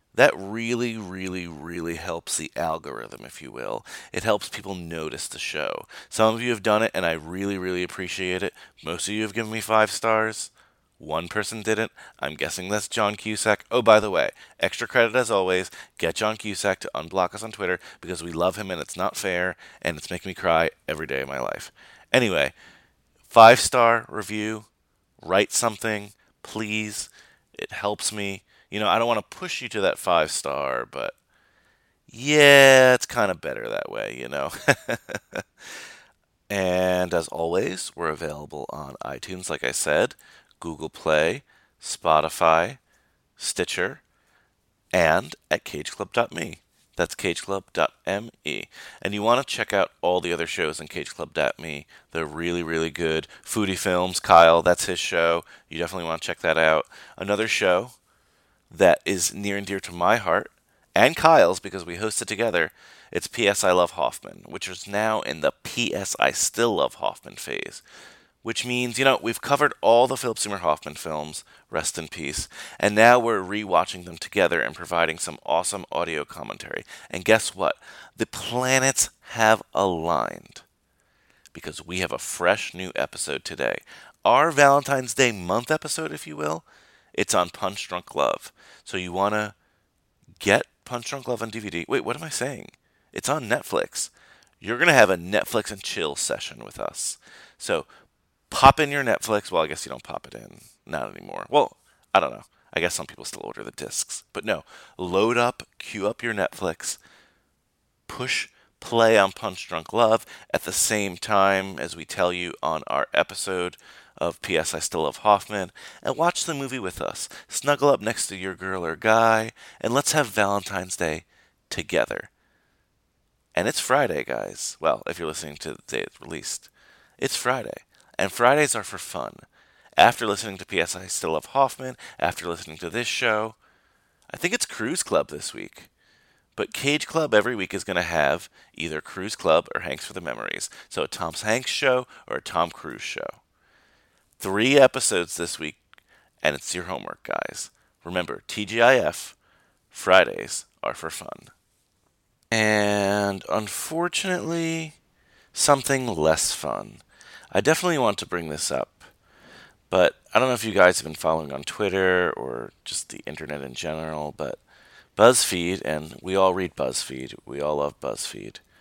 That really, really, really helps the algorithm, if you will. It helps people notice the show. Some of you have done it, and I really, really appreciate it. Most of you have given me five stars. One person didn't. I'm guessing that's John Cusack. Oh, by the way, extra credit as always. Get John Cusack to unblock us on Twitter because we love him and it's not fair and it's making me cry every day of my life. Anyway, five star review, write something, please. It helps me. You know, I don't want to push you to that five star, but yeah, it's kind of better that way, you know. and as always, we're available on iTunes, like I said, Google Play, Spotify, Stitcher, and at cageclub.me. That's cageclub.me. And you want to check out all the other shows on cageclub.me. They're really, really good. Foodie Films, Kyle, that's his show. You definitely want to check that out. Another show that is near and dear to my heart and Kyle's because we host it together. It's P.S. I Love Hoffman, which is now in the P.S. I Still Love Hoffman phase. Which means, you know, we've covered all the Philip Seymour Hoffman films, rest in peace, and now we're rewatching them together and providing some awesome audio commentary. And guess what? The planets have aligned because we have a fresh new episode today. Our Valentine's Day month episode, if you will, it's on Punch Drunk Love. So you want to get Punch Drunk Love on DVD. Wait, what am I saying? It's on Netflix. You're going to have a Netflix and chill session with us. So pop in your Netflix. Well, I guess you don't pop it in. Not anymore. Well, I don't know. I guess some people still order the discs. But no, load up, queue up your Netflix, push play on Punch Drunk Love at the same time as we tell you on our episode of P.S. I Still Love Hoffman, and watch the movie with us. Snuggle up next to your girl or guy, and let's have Valentine's Day together. And it's Friday, guys. Well, if you're listening to the day it's released, it's Friday. And Fridays are for fun. After listening to P.S. I Still Love Hoffman, after listening to this show, I think it's Cruise Club this week. But Cage Club every week is going to have either Cruise Club or Hanks for the Memories. So a Tom Hanks show or a Tom Cruise show three episodes this week, and it's your homework, guys. Remember, TGIF Fridays are for fun. And unfortunately, something less fun. I definitely want to bring this up, but I don't know if you guys have been following on Twitter or just the internet in general, but BuzzFeed, and we all read BuzzFeed, we all love BuzzFeed.